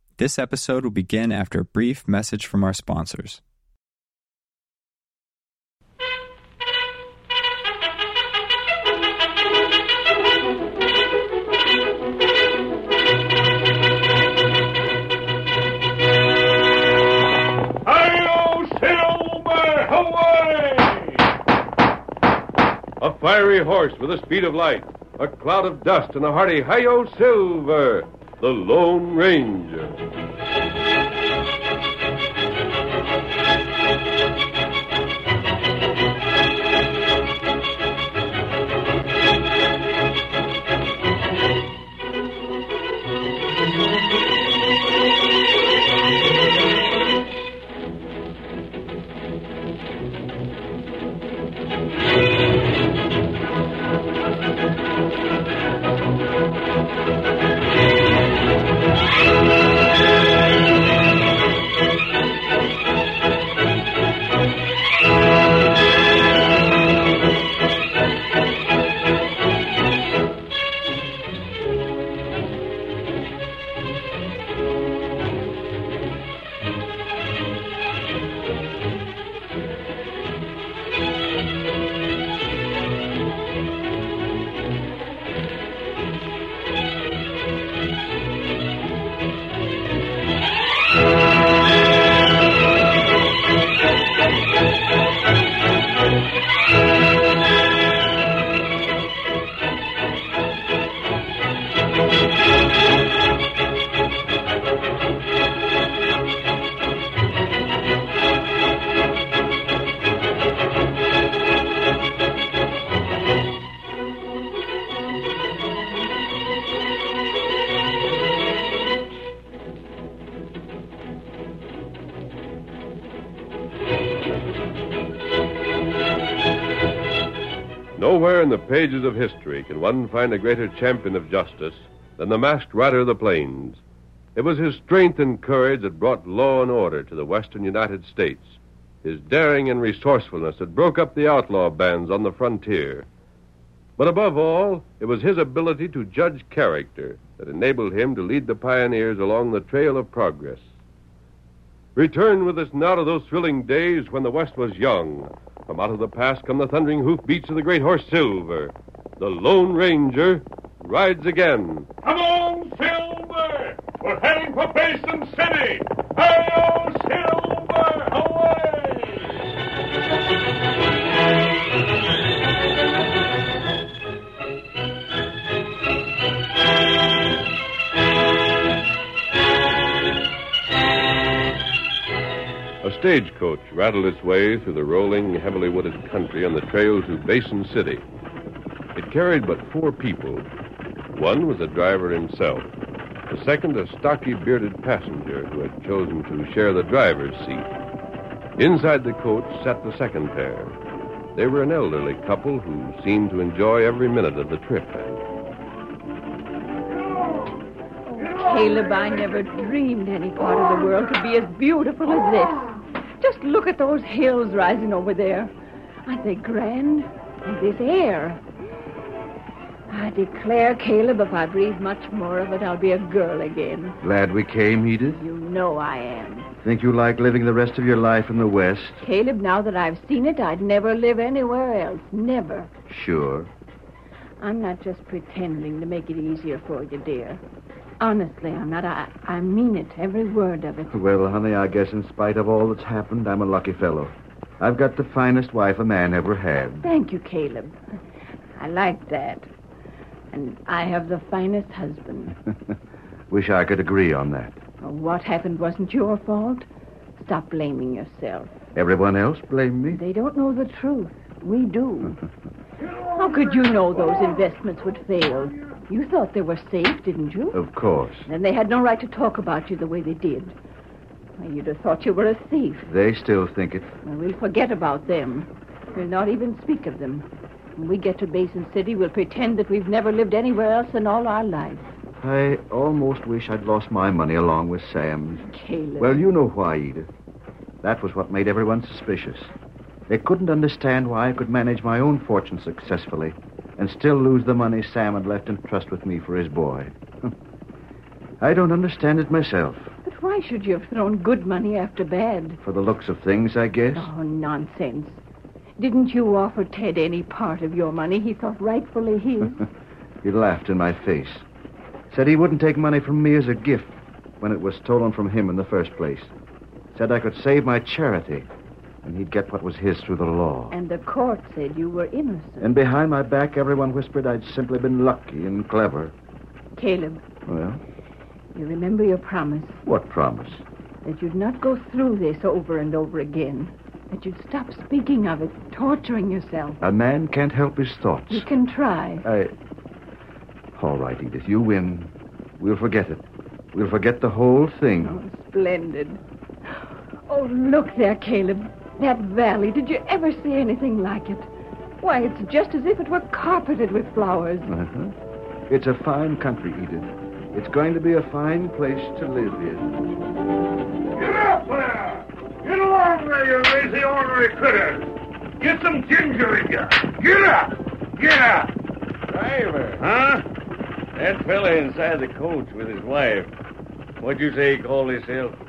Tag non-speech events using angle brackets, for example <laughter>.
This episode will begin after a brief message from our sponsors. Hi-yo, Silver, away! A fiery horse with the speed of light, a cloud of dust, and a hearty hi-yo, Silver, the Lone Ranger. Nowhere in the pages of history can one find a greater champion of justice than the masked rider of the plains. It was his strength and courage that brought law and order to the western United States. His daring and resourcefulness that broke up the outlaw bands on the frontier. But above all, it was his ability to judge character that enabled him to lead the pioneers along the trail of progress. Return with us now to those thrilling days when the West was young. From out of the past come the thundering hoofbeats of the great horse Silver. The Lone Ranger rides again. Come on, Silver! We're heading for Basin City! Hail, Silver! Away! A stagecoach rattled its way through the rolling, heavily wooded country on the trail to Basin City. It carried but four people. One was the driver himself, the second, a stocky bearded passenger who had chosen to share the driver's seat. Inside the coach sat the second pair. They were an elderly couple who seemed to enjoy every minute of the trip. Caleb, I never dreamed any part of the world could be as beautiful as this. Just look at those hills rising over there. Aren't they grand? And this air. I declare, Caleb, if I breathe much more of it, I'll be a girl again. Glad we came, Edith. You know I am. Think you like living the rest of your life in the West? Caleb, now that I've seen it, I'd never live anywhere else. Never. Sure. I'm not just pretending to make it easier for you, dear. Honestly, I'm not. I, I mean it, every word of it. Well, honey, I guess in spite of all that's happened, I'm a lucky fellow. I've got the finest wife a man ever had. Thank you, Caleb. I like that. And I have the finest husband. Wish I could agree on that. What happened wasn't your fault. Stop blaming yourself. Everyone else blame me? They don't know the truth. We do. How could you know those investments would fail? You thought they were safe, didn't you? Of course. And they had no right to talk about you the way they did. Well, you'd have thought you were a thief. They still think it. Well, we'll forget about them. We'll not even speak of them. When we get to Basin City, we'll pretend that we've never lived anywhere else in all our lives. I almost wish I'd lost my money along with Sam's. Caleb. Well, you know why, Edith. That was what made everyone suspicious. They couldn't understand why I could manage my own fortune successfully and still lose the money Sam had left in trust with me for his boy. <laughs> I don't understand it myself. But why should you have thrown good money after bad? For the looks of things, I guess. Oh, nonsense. Didn't you offer Ted any part of your money he thought rightfully <laughs> his? He laughed in my face. Said he wouldn't take money from me as a gift when it was stolen from him in the first place. Said I could save my charity and he'd get what was his through the law. and the court said you were innocent. And behind my back, everyone whispered I'd simply been lucky and clever. Caleb, Well, you remember your promise what promise? that you'd not go through this over and over again. That you'd stop speaking of it, torturing yourself. A man can't help his thoughts. You can try. I. All right, Edith, you win. We'll forget it. We'll forget the whole thing. Oh, splendid. Oh, look there, Caleb. That valley. Did you ever see anything like it? Why, it's just as if it were carpeted with flowers. Uh-huh. It's a fine country, Edith. It's going to be a fine place to live in. Get up there! Get along there, you lazy, ornery critter! Get some ginger in you! Get up! Get up! Driver, Huh? that fella inside the coach with his wife. What'd you say he called himself?